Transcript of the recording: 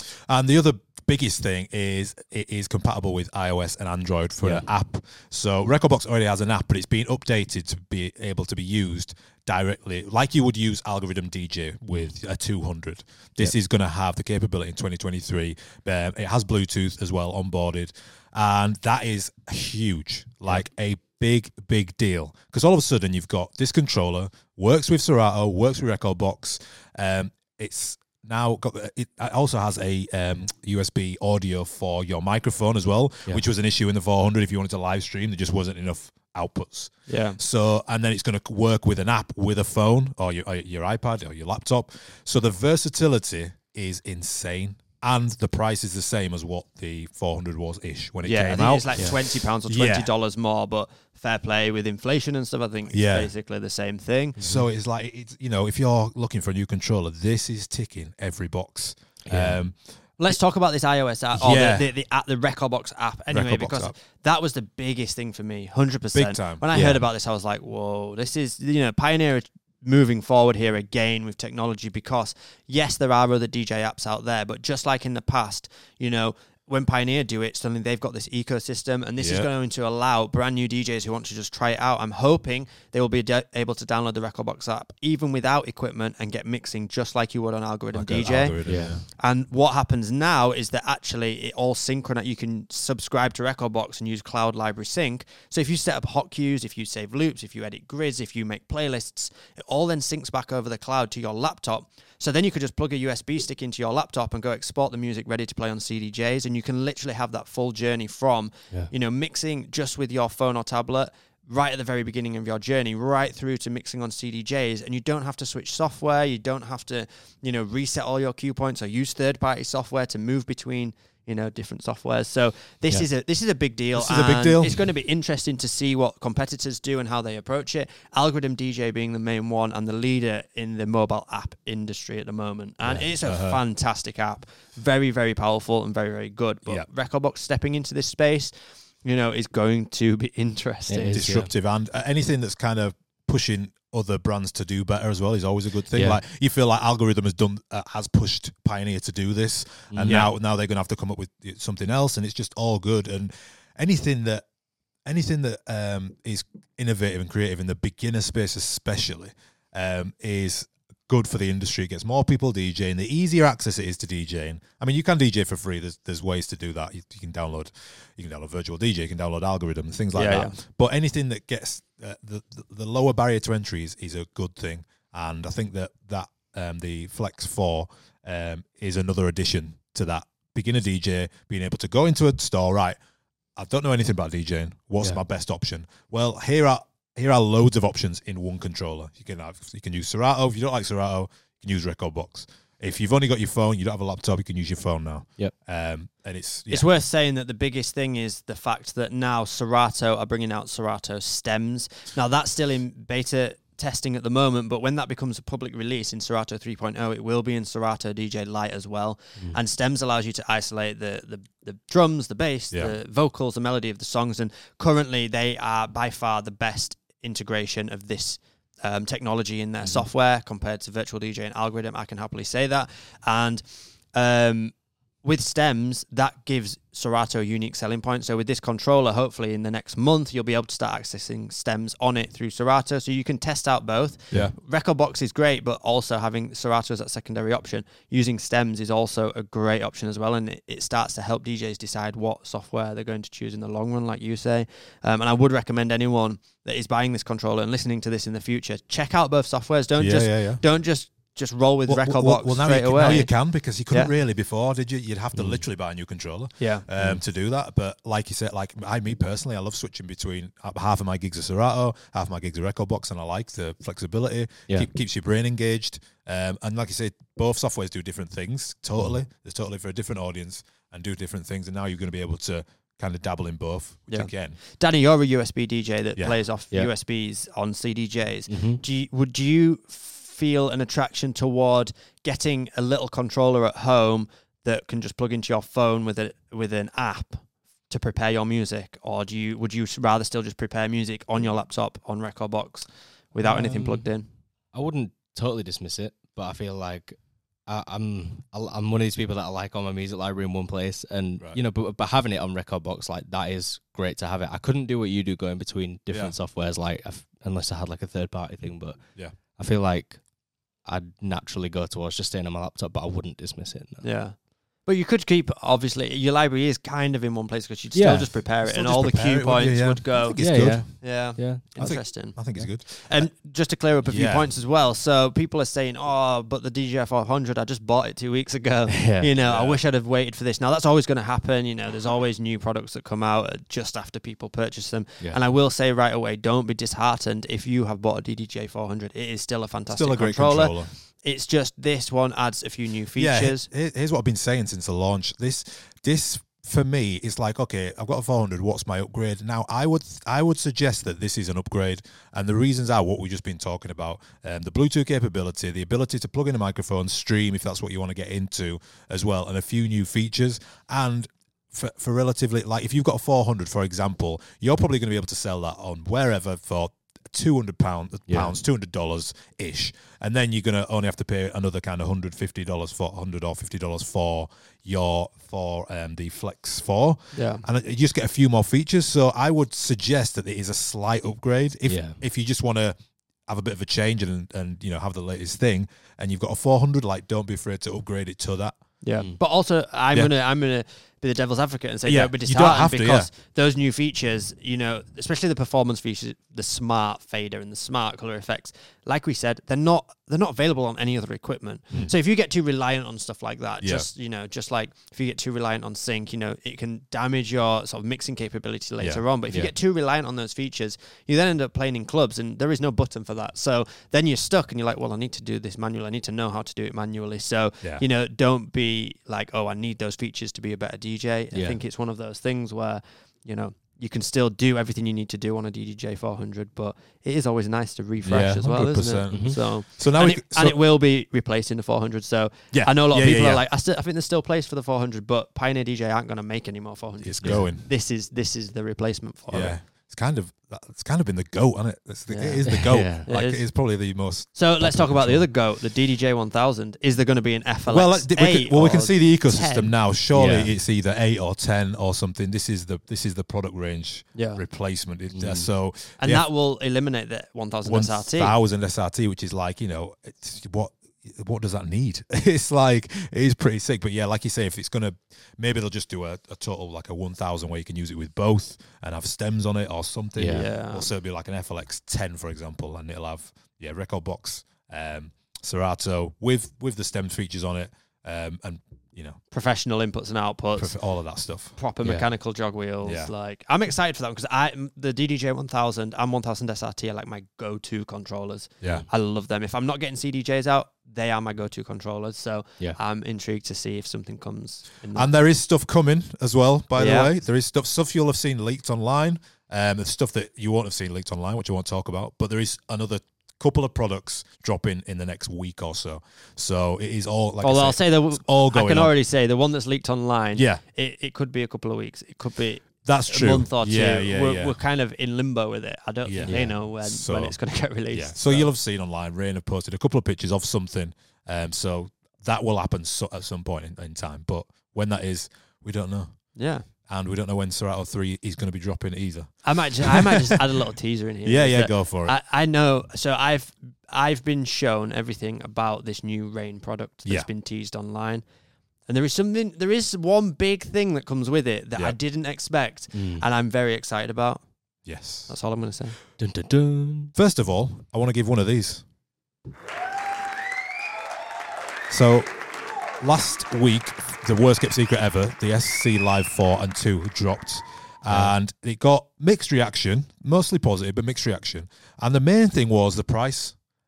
And the other biggest thing is it is compatible with iOS and Android for an app. So Recordbox already has an app, but it's been updated to be able to be used directly, like you would use Algorithm DJ with a 200. This is going to have the capability in 2023. Um, it has Bluetooth as well onboarded, and that is huge, like a big big deal because all of a sudden you've got this controller works with Serato, works with Recordbox. Um, it's now got the- it also has a um, USB audio for your microphone as well, which was an issue in the 400 if you wanted to live stream. There just wasn't enough outputs. Yeah. So and then it's going to work with an app with a phone or your or your iPad or your laptop. So the versatility is insane. and the price is the same as what the 400 was ish when it yeah, I came think out. it's like Yeah. twenty pounds or Yeah. twenty dollars more, but fair play with inflation and stuff. I think it's Yeah. basically the same thing. So it's like it's you know if you're looking for a new controller, this is ticking every box. Um, Let's talk about this iOS app or Yeah. the, the, the, app, the Record Box app anyway, Record Box because app. that was the biggest thing for me, 100%. Big time. When I Yeah. heard about this, I was like, whoa, this is, you know, Pioneer is moving forward here again with technology because, yes, there are other DJ apps out there, but just like in the past, you know, when Pioneer do it, suddenly they've got this ecosystem, and this is Yeah. going to allow brand new DJs who want to just try it out. I'm hoping they will be de- able to download the Record Box app even without equipment and get mixing just like you would on Algorithm good DJ. algorithm, Yeah. And what happens now is that actually it all synchronizes. You can subscribe to Recordbox and use Cloud Library Sync. So if you set up hot queues, if you save loops, if you edit grids, if you make playlists, it all then syncs back over the cloud to your laptop. So then you could just plug a USB stick into your laptop and go export the music ready to play on CDJs. And you can literally have that full journey from, you know, mixing just with your phone or tablet right at the very beginning of your journey, right through to mixing on CDJs, and you don't have to switch software. You don't have to, you know, reset all your cue points or use third-party software to move between, you know, different softwares. So this is a this is a big deal. This is a big and deal. It's going to be interesting to see what competitors do and how they approach it. Algorithm DJ being the main one and the leader in the mobile app industry at the moment, and it's a Uh-huh. fantastic app, very very powerful and very very good. But Yeah. Recordbox stepping into this space. You know, is going to be interesting. It is, yeah. disruptive and uh, anything that's kind of pushing other brands to do better as well is always a good thing. Yeah. Like you feel like algorithm has done uh, has pushed Pioneer to do this, Mm. and now now they're going to have to come up with something else, and it's just all good. And anything that anything that um, is innovative and creative in the beginner space, especially, um, is good for the industry. It gets more people DJing. The easier access it is to DJing. I mean, you can DJ for free. There's there's ways to do that. You, you can download you can download virtual DJ. You can download algorithm and things like Yeah, that. But anything that gets uh, the, the the lower barrier to entry is, is a good thing. And I think that that um, the Flex Four um, is another addition to that beginner DJ being able to go into a store right. I don't know anything about DJing. What's Yeah. my best option? Well, here are here are loads of options in one controller. You can have you can use Serato. If you don't like Serato, you can use Record Box. If you've only got your phone, you don't have a laptop, you can use your phone now. Yep. Um, and it's yeah, It's worth saying that the biggest thing is the fact that now Serato are bringing out Serato stems. Now that's still in beta testing at the moment, but when that becomes a public release in Serato 3.0, it will be in Serato DJ Lite as well. Mm. And stems allows you to isolate the the, the drums, the bass, Yeah. the vocals, the melody of the songs, and currently they are by far the best integration of this um, technology in their Mm. software compared to virtual DJ and algorithm. I can happily say that. And um, with stems, that gives Serato a unique selling point. So with this controller, hopefully in the next month, you'll be able to start accessing stems on it through Serato. So you can test out both. Yeah. Record box is great, but also having Serato as that secondary option, using stems is also a great option as well. And it, it starts to help DJs decide what software they're going to choose in the long run, like you say. Um, and I would recommend anyone that is buying this controller and listening to this in the future, check out both softwares. Don't Yeah, just yeah, yeah. don't just just roll with record box well, now straight you can, away. Now you can because you couldn't Yeah. Mm. really before, did you? You'd have to literally buy a new controller. Yeah. Mm. Um, To do that, but like you said, like I, me personally, I love switching between uh, half of my gigs are Serato, half of my gigs are Record Box, and I like the flexibility. Yeah. Keep, keeps your brain engaged. Um, and like you said, both softwares do different things. Totally, Mm. it's totally for a different audience and do different things. And now you're going to be able to kind of dabble in both. Which Yeah. again, Danny, you're a USB DJ that Yeah. Mm-hmm. plays off Yeah. USBs on CDJs. Do you, would you feel an attraction toward getting a little controller at home that can just plug into your phone with a with an app to prepare your music, or do you would you rather still just prepare music on your laptop on record box without anything Um, plugged in? I wouldn't totally dismiss it, but I feel like I, I'm I- I'm one of these people that I like all my music library in one place, and Right. you know, but but having it on record box like that is great to have it. I couldn't do what you do going between different softwares, like if- unless I had like a third party thing, but Yeah. I feel like I'd naturally go towards just staying on my laptop, but I wouldn't dismiss it. no. Yeah. But you could keep obviously your library is kind of in one place because you'd Yeah. still just prepare it Still and just all the prepare cue it, wouldn't you? points Yeah. would I go. think it's Yeah, good. yeah. Yeah, Yeah, I think- interesting. I think it's good. And just to clear up a few Yeah. points as well, so people are saying, "Oh, but the DJI 500, I just bought it two weeks ago. Yeah. you know, I Yeah. wish I'd have waited for this." Now that's always going to happen. You know, there's always new products that come out uh, just after people purchase them. Yeah. And I will say right away, don't be disheartened if you have bought a DDJ 400. It is still a fantastic Still a great controller. controller. It's just this one adds a few new Yeah, features. he- here- here's what I've been saying since the launch. This this for me is like okay, I've got a 400. What's my upgrade? Now I would I would suggest that this is an upgrade, and the reasons are what we've just been talking about: um, the Bluetooth capability, the ability to plug in a microphone, stream if that's what you want to get into as well, and a few new features and. For, for relatively like if you've got a 400 for example you're probably going to be able to sell that on wherever for 200 pound, uh, pounds 200 dollars ish and then you're going to only have to pay another kind of 150 dollars for 100 or 50 dollars for your for um, the flex 4 Yeah. and you just get a few more features so i would suggest that it is a slight upgrade if Yeah. if you just want to have a bit of a change and and you know have the latest thing and you've got a 400 like don't be afraid to upgrade it to that Yeah, but also I'm Hmm. Yeah. gonna I'm gonna be the devil's advocate and say Yeah, don't be you don't disheartened have to, because those new features, you know, especially the performance features, the smart fader and the smart color effects, like we said, they're not they're not available on any other equipment. So if you get too reliant on stuff like that, Hmm. Yeah. just you know, just like if you get too reliant on sync, you know, it can damage your sort of mixing capability later on. But if you Yeah. get too reliant on those features, you then end up playing in clubs and there is no button for that. So then you're stuck and you're like, well, I need to do this manually. I need to know how to do it manually. So Yeah. you know, don't be like, oh, I need those features to be a better DJ. I Yeah. think it's one of those things where, you know, you can still do everything you need to do on a DDJ 400, but it is always nice to refresh Yeah, as well, isn't it? 100%. Mhm. So, so now and, we, it, so, and it will be replacing the 400. So Yeah, I know a lot yeah, of yeah, people yeah. are like, I, still, I think there's still place for the 400, but Pioneer DJ aren't going to make any more 400s. It's going. This is this is the replacement for yeah it. it's kind of it's kind of been the goat on it it's the, Yeah. it is the goat Yeah. like It it is. is. probably the most So let's talk about the control. other goat, the DDJ 1000. Is there going to be an FLX? Well, like, th- we can, well, we can see the ecosystem 10. now. Surely Yeah. it's either eight or ten or something. This is the this is the product range Yeah. replacement. It, uh, so And the that will eliminate the 1000 one SRT. thousand SRT, which is like you know it's what. What does that need? It's like it is pretty sick, but yeah, like you say, if it's gonna, maybe they'll just do a, a total like a one thousand where you can use it with both and have stems on it or something. Yeah. Yeah. Or so it'll be like an FLX ten, for example, and it'll have yeah record box, um, Serato with with the stems features on it, um, and you know professional inputs and outputs, Prof- all of that stuff. proper Yeah. mechanical jog wheels. Yeah. Like I'm excited for that because I m- the DDJ 1000 and 1000 SRT are like my go-to controllers. Yeah. I love them. If I'm not getting CDJs out, they are my go-to controllers. So Yeah. I'm intrigued to see if something comes. In that. And there is stuff coming as well, by Yeah. the way. There is stuff stuff you'll have seen leaked online. Um there's stuff that you won't have seen leaked online, which I won't talk about, but there is another couple of products dropping in the next week or so. So it is all like I Although I'll say, say the it's all I going can on. already say the one that's leaked online. Yeah. it, it could be a couple of weeks. It could be that's a true. month or two. Yeah, yeah, we're, yeah. we're kind of in limbo with it. I don't Yeah. think they Yeah. know when, So- when it's going to get released. yeah. So you'll have seen online. Rain have posted a couple of pictures of something. Um so that will happen so, at some point in, in time. But when that is, we don't know. yeah. And we don't know when Serato 3 is going to be dropping either. I might just, I might just add a little teaser in here. Yeah, is yeah, that go for it. I, I know. So I've I've been shown everything about this new rain product that's Yeah. been teased online, and there is something. There is one big thing that comes with it that I Yeah. Mm. didn't expect, and I'm very excited about. yes. That's all I'm going to say. Dun, dun, dun. First of all, I want to give one of these. So, last week, the worst kept secret ever, the SC Live 4 and 2 dropped. And it got mixed reaction, mostly positive, but mixed reaction. And the main thing was the price.